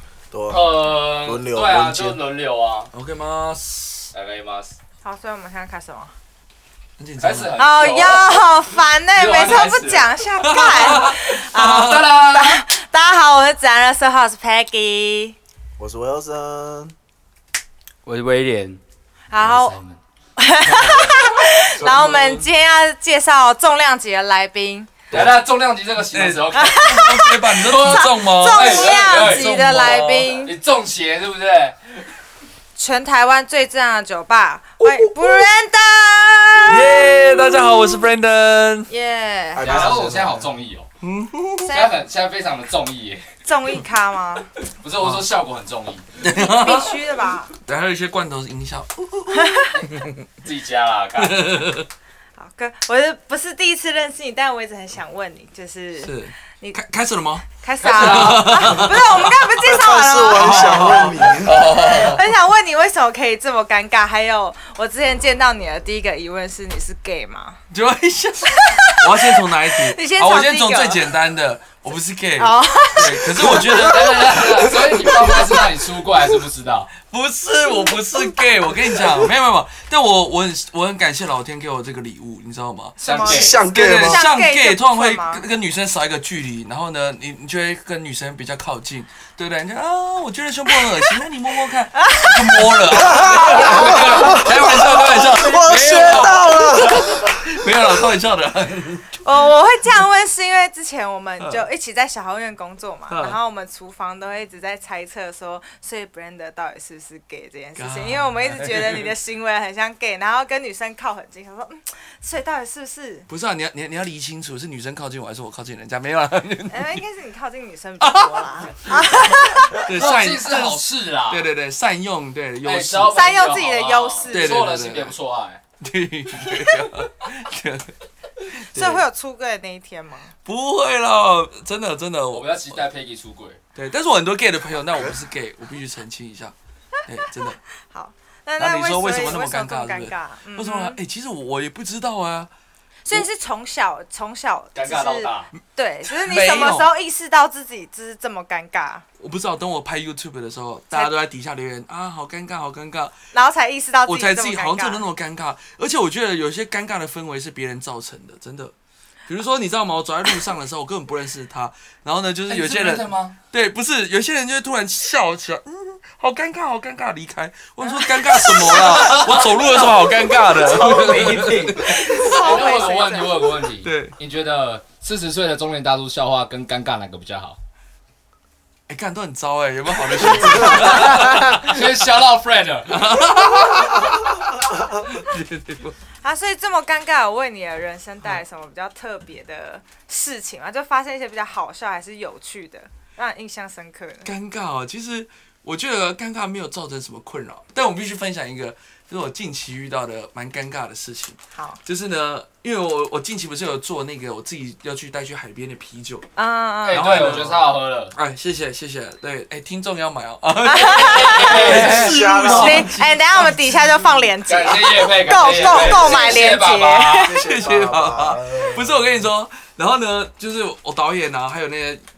对啊，呃，轮流对啊，轮就奸轮流啊。 ，OK 吗？来吧，好，所以我们现在开始吗？很紧张开啊，始很哦久哟，好烦呢、又要每次开都始不讲 下干。好，哒啦，大家好，我是自然热色号是 Peggy，我是 Wilson，我是威廉，然后 然后我们今天要介绍重量级的来宾，来啦，重量级这个形容词 OK，对吧？你这多重吗？重哎量级的来宾，你中邪对不对？全台湾最正的酒吧，欢迎 Brenda，耶，哎大家好，我是 Brandon。耶，哎然后我现在好，中意哦，现现在在很现在非常的中意耶，综艺咖吗？不是我说效果很中意，必须的吧。等下还有一些罐头音效，自己加啦，看好，哥，我是不是第一次认识你？但我一直很想问你，就是是你开开始了吗？开始啊，啊 不是我们刚才不是介绍但完是了我吗？很想问你，很想问你为什么可以这么尴尬？还有，我之前见到你的第一个疑问是你是 gay 吗？就一下， 我要先从哪一题？你先好，我从先第一从个最简单的，我不是 gay，哦，对，可是我觉 得等等等等，所以你爸妈知道你出柜还是不知道？不是，我不是 gay，我跟你讲，没有没有没有，但我我很我很感谢老天给我这个礼物，你知道吗？像么 gay 像 gay 对吗？像像 gay 就 gay 不通常会会吗跟跟女生少一个距离，然后呢，你你就会跟女生比较靠近，对不对？你就啊，我觉得胸部很恶心，那你摸摸看， 就摸了。开玩笑，开玩笑，我学到了，啊没有啦，没有了， 开玩笑的。我哦我会这样问是因为之前我们就一起在小豪院工作嘛，嗯然后我们厨房都会一直在猜测说，所以 Brenda 到底是不是 gay 这件事情， God 因为我们一直觉得你的行为很像 gay，然后跟女生靠很近，想说，嗯，所以到底是不是？不是啊，你要你要你要理清楚，是女生靠近我还是我靠近人家？没有啊 啦。呃，应该是你靠近女生比较多 啦。对，靠善近是好事啦，对对对，善用对优哎势只。要善用自己的优势对对对错了性别不错爱， 对对对，所以会有出柜的那一天吗？不会啦，真的真的，我们要期待 Peggy 出柜。对，但是我很多 gay 的朋友，但我不是 gay，我必须澄清一下。对，真 的。嗯那那那你说为为什么所以那么为什尴尬对这么不尴对尬？嗯为什么啊？哎、其实我我也不知道啊。所以是从小从小就尴是尬到大，对，就是你没什么有时候意识到自己就是这么尴尬，我不知道，等我拍 YouTube 的时候，大家都在底下留言啊，好尴尬，好尴尬，然后才意识到哦自我己才这自么己好像真尴的那尬？么尴尬。而且我觉得有些尴尬的氛围是别人造成的，真的。比如说，你知道吗？我走在路上的时候，我根本不认识他，然后呢，就是有些哎你是人 Brenda 吗？对，不是有些人就会突然笑起来，嗯，好尴尬，好尴尬，离开。我说尴尬什么啦？我走路的时候好尴尬的。超哎那我有没个水问题，准我有个问题，对，你觉得四十岁的中年大叔笑话跟尴尬哪个比较好？ 哎，干都很糟哎，有没有好的选择？先笑到 Fred，啊！所以这么尴尬，我为你的人生带来什么比较特别的事情吗？就发生一些比较好笑还是有趣的，让你印象深刻的？ 尴尬啊，其实我觉得尴尬没有造成什么困扰，但我必须分享一个，就是我近期遇到的蛮尴尬的事情，好，就是呢，因为我我近期不是有做那个我自己要去带去海边的啤酒，嗯哎，嗯，嗯对，我觉得超好喝了。哎，谢谢谢谢，对，哎，听众要买哦，啊，瞎了，你哎，等一下我们底下就放链接，感谢叶佩，购感谢业配购购买链谢谢接爸爸 谢谢爸爸爸，不是我跟你说，然后呢，就是我导演啊，还有那些。